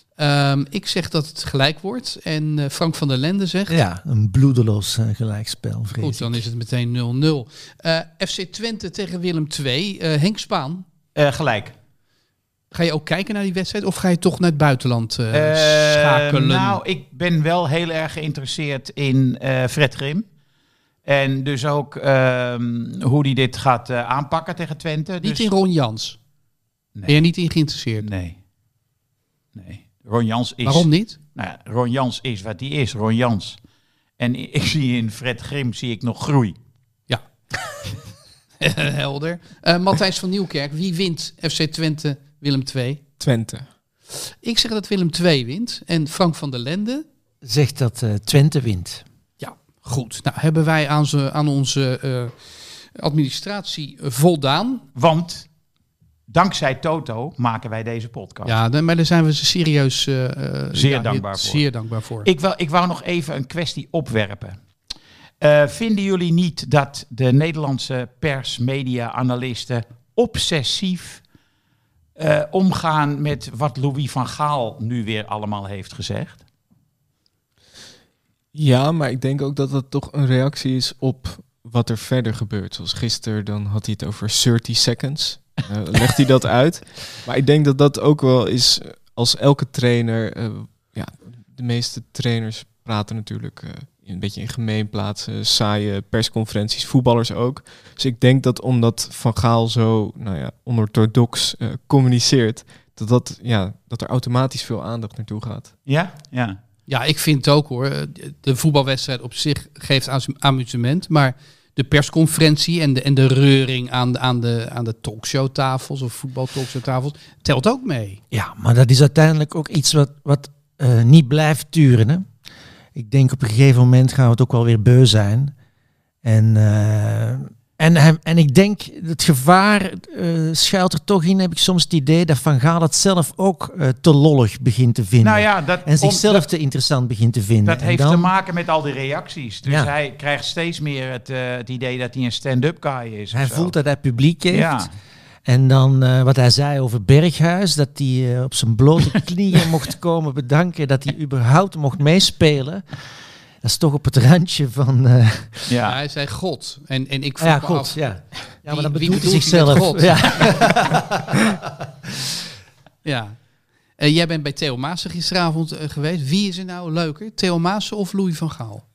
Ehm, ik zeg dat het gelijk wordt. En eh, Frank van der Lende zegt... Ja, een bloedeloos eh, gelijkspel, vrees Goed, ik. dan is het meteen 0-0. Eh, FC Twente tegen Willem II. Eh, Henk Spaan. Eh, gelijk. Ga je ook kijken naar die wedstrijd? Of ga je toch naar het buitenland eh, Eh, schakelen? nou, ik ben wel heel erg geïnteresseerd in eh, Fred Grim. En dus ook ehm, hoe hij dit gaat aanpakken tegen Twente. niet dus... in Ron Jans. Nee. Ben je niet in geïnteresseerd? Nee. Nee. Ron Jans is... Waarom niet? Nou ja, Ron Jans is wat hij is, Ron Jans. En ik zie in Fred Grim zie ik nog groei. Ja. Helder. Matthijs van Nieuwkerk. Wie wint FC Twente Willem II? Twente. Ik zeg dat Willem II wint. En Frank van der Lende... Zegt dat eh, Twente wint. Ja, goed. Nou, hebben wij aan, ze, aan onze eh, administratie voldaan. Want dankzij Toto maken wij deze podcast. Ja, dan- maar daar zijn we ze serieus eh, Zeer ja, dankbaar voor. Zeer dankbaar voor. Ik, wou, ik wou nog even een kwestie opwerpen. Eh, vinden jullie niet dat de Nederlandse pers, media, analisten obsessief eh, omgaan met wat Louis van Gaal nu weer allemaal heeft gezegd? Ja, maar ik denk ook dat dat toch een reactie is op wat er verder gebeurt. Zoals gisteren, dan had hij het over 30 seconds. Eh, legt hij dat uit. Maar ik denk dat dat ook wel is eh, als elke trainer. ja, de meeste trainers praten natuurlijk een beetje in gemeenplaatsen, saaie persconferenties, voetballers ook. Dus ik denk dat omdat Van Gaal zo nou ja, onorthodox eh, communiceert, dat, dat, ja, dat er automatisch veel aandacht naartoe gaat. Ja? Ja. Ja, ik vind het ook hoor. De voetbalwedstrijd op zich geeft amu- amusement. Maar de persconferentie en de, en de reuring aan, de- aan de, aan de talkshowtafels of voetbaltalkshowtafels telt ook mee. Ja, maar dat is uiteindelijk ook iets wat, wat eh, niet blijft duren. Hè? Ik denk op een gegeven moment gaan we het ook wel weer beu zijn. En, eh, en, en ik denk, het gevaar eh, schuilt er toch in, heb ik soms het idee dat Van Gaal het zelf ook eh, te lollig begint te vinden. Nou ja, dat, en om- zichzelf dat- te interessant begint te vinden. Dat En heeft dan- te maken met al die reacties. Dus Ja. hij krijgt steeds meer het, het idee dat hij een stand-up guy is. Hij voelt dat hij publiek heeft. Ja. En dan eh, wat hij zei over Berghuis, dat hij eh, op zijn blote knieën mocht komen bedanken dat hij überhaupt mocht meespelen. Dat is toch op het randje van... eh, Ja. hij zei God. En, en ik Ah ja, vroeg me God, af, ja. Ja, maar wie- dan bedoelt hij bedoelt hij zichzelf. God? Ja. ja. Eh, jij bent bij Theo Maassen gisteravond geweest. Wie is er nou leuker? Theo Maassen of Louis van Gaal?